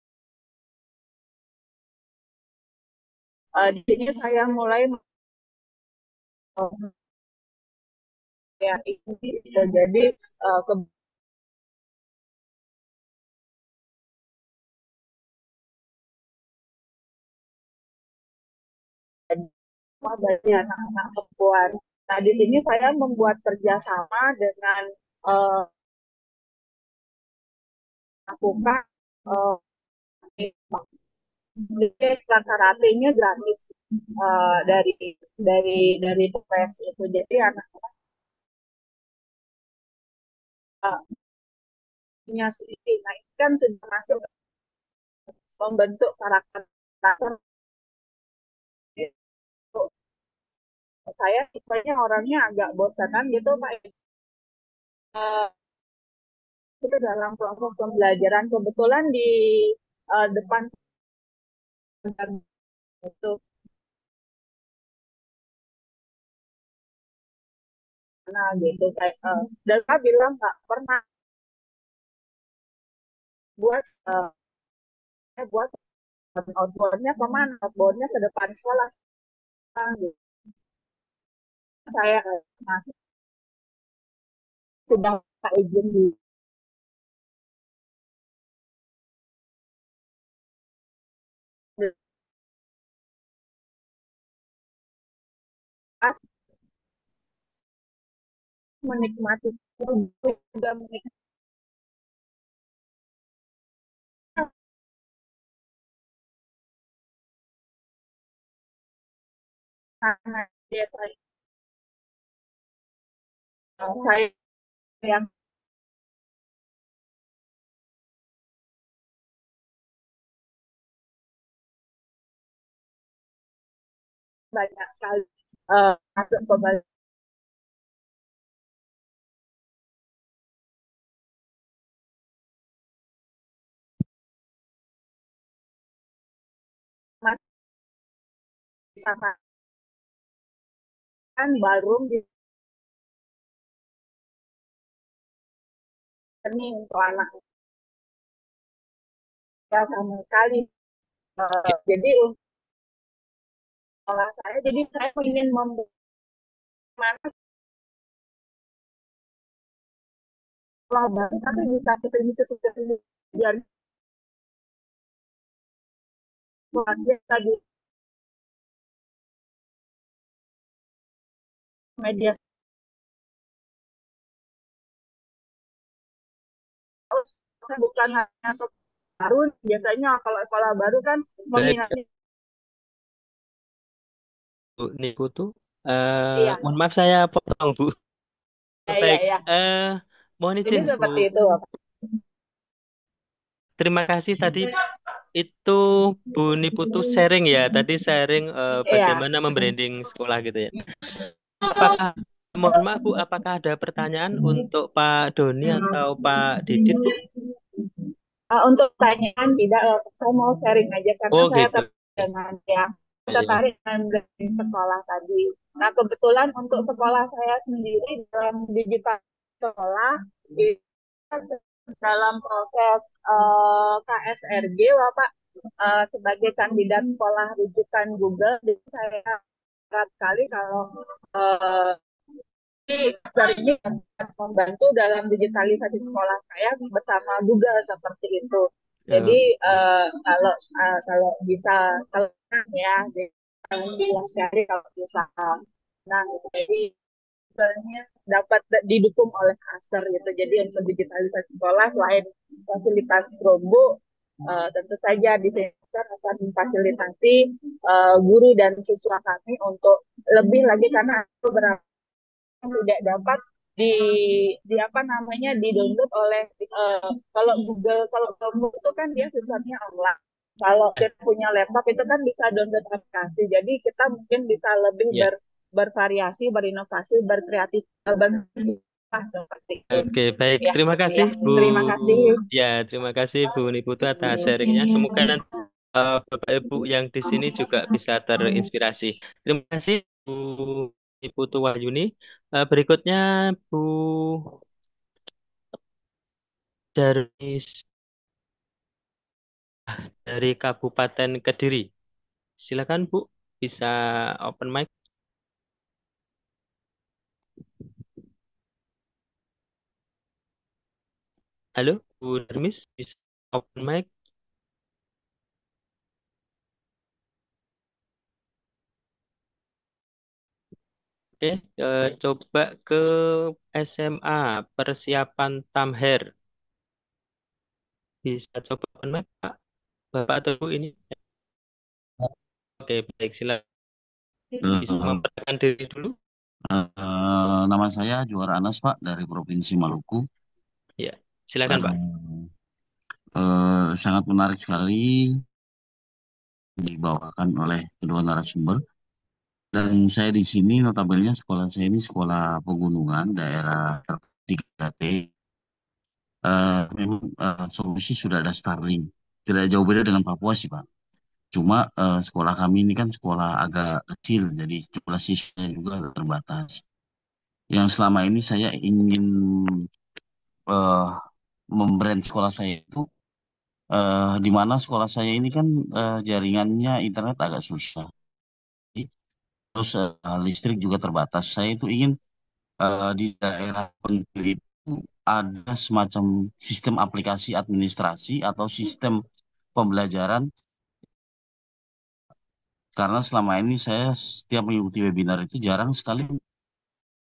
uh, saya mulai ya ini jadi uh, ke dari anak-anak perempuan. Nah, di sini saya membuat kerjasama dengan uh, lakukan uh, karate-nya gratis uh, dari dari dari PES itu. Jadi uh, punya sedikit. Nah, ini kan sudah masuk membentuk karakter saya tipenya orangnya agak bosanan gitu Pak. Uh, itu dalam proses pembelajaran. Kebetulan di uh, depan itu. Nah gitu kayak uh, dan saya bilang nggak pernah. Buat uh, buat outboundnya ke mana? Outboundnya ke depan sekolah. Gitu saya masih sudah tak izin di menikmati juga menikmati. Karena dia saya banyak sekali uh, masuk ke kan baru di seni untuk anak. Ya sama sekali. Uh, jadi untuk saya jadi saya ingin membuat mana banget tapi bisa ke sini ke sini biar buat dia tadi media bukan hanya baru biasanya kalau sekolah baru kan meminati Bu Niku tuh uh, iya. mohon maaf saya potong Bu. Ya, baik iya, iya. Uh, mohon izin Jadi seperti Bu itu. Terima kasih tadi itu Bu Niputu sharing ya. Tadi sharing uh, bagaimana iya. membranding sekolah gitu ya. Apakah mohon maaf Bu apakah ada pertanyaan untuk Pak Doni atau Pak Didit Bu? Uh, untuk pertanyaan tidak, uh, saya mau sharing aja karena oh, saya gitu. dengan yang tertarik dengan branding sekolah tadi. Nah, kebetulan untuk sekolah saya sendiri dalam digital sekolah dalam proses uh, KSRG, Bapak uh, sebagai kandidat sekolah rujukan Google, jadi saya sangat sekali kalau uh, ini membantu dalam digitalisasi sekolah saya bersama Google seperti itu. Ya. Jadi uh, kalau uh, kalau bisa kalau ya bilang sehari kalau bisa nah jadi sebenarnya dapat didukung oleh Aster gitu. Jadi untuk digitalisasi sekolah selain fasilitas Chromebook uh, tentu saja di sini akan memfasilitasi uh, guru dan siswa kami untuk lebih lagi karena beberapa tidak dapat di di apa namanya di download oleh uh, kalau Google kalau Chromebook itu kan dia sifatnya online kalau kita punya laptop itu kan bisa download aplikasi jadi kita mungkin bisa lebih yeah. ber, bervariasi berinovasi berkreatif ber seperti itu. Oke, baik. Ya, terima kasih, ya. Bu. Terima kasih. Ya, terima kasih, Bu Niputu atas sharingnya. Semoga nanti uh, Bapak Ibu yang di sini juga bisa terinspirasi. Terima kasih, Bu Ibu Tuwayuni. Uh, berikutnya Bu Darmis dari Kabupaten Kediri. Silakan Bu, bisa open mic. Halo, Bu Darmis, bisa open mic? Oke, uh, coba ke SMA persiapan Tamher. Bisa coba mana Pak? Bapak atau Bu ini? Oke, baik silakan. Bisa uh, memperkenalkan diri dulu. Uh, nama saya Juara Anas Pak dari Provinsi Maluku. Ya, silakan Pak. Uh, sangat menarik sekali dibawakan oleh kedua narasumber. Dan saya di sini notabene sekolah saya ini sekolah pegunungan daerah 3T. Uh, eh, memang uh, solusi sudah ada Starlink. Tidak jauh beda dengan Papua sih Pak. Cuma uh, sekolah kami ini kan sekolah agak kecil, jadi jumlah siswanya juga terbatas. Yang selama ini saya ingin uh, membrand sekolah saya itu uh, di mana sekolah saya ini kan uh, jaringannya internet agak susah terus uh, listrik juga terbatas. Saya itu ingin uh, di daerah pentil itu ada semacam sistem aplikasi administrasi atau sistem pembelajaran. Karena selama ini saya setiap mengikuti webinar itu jarang sekali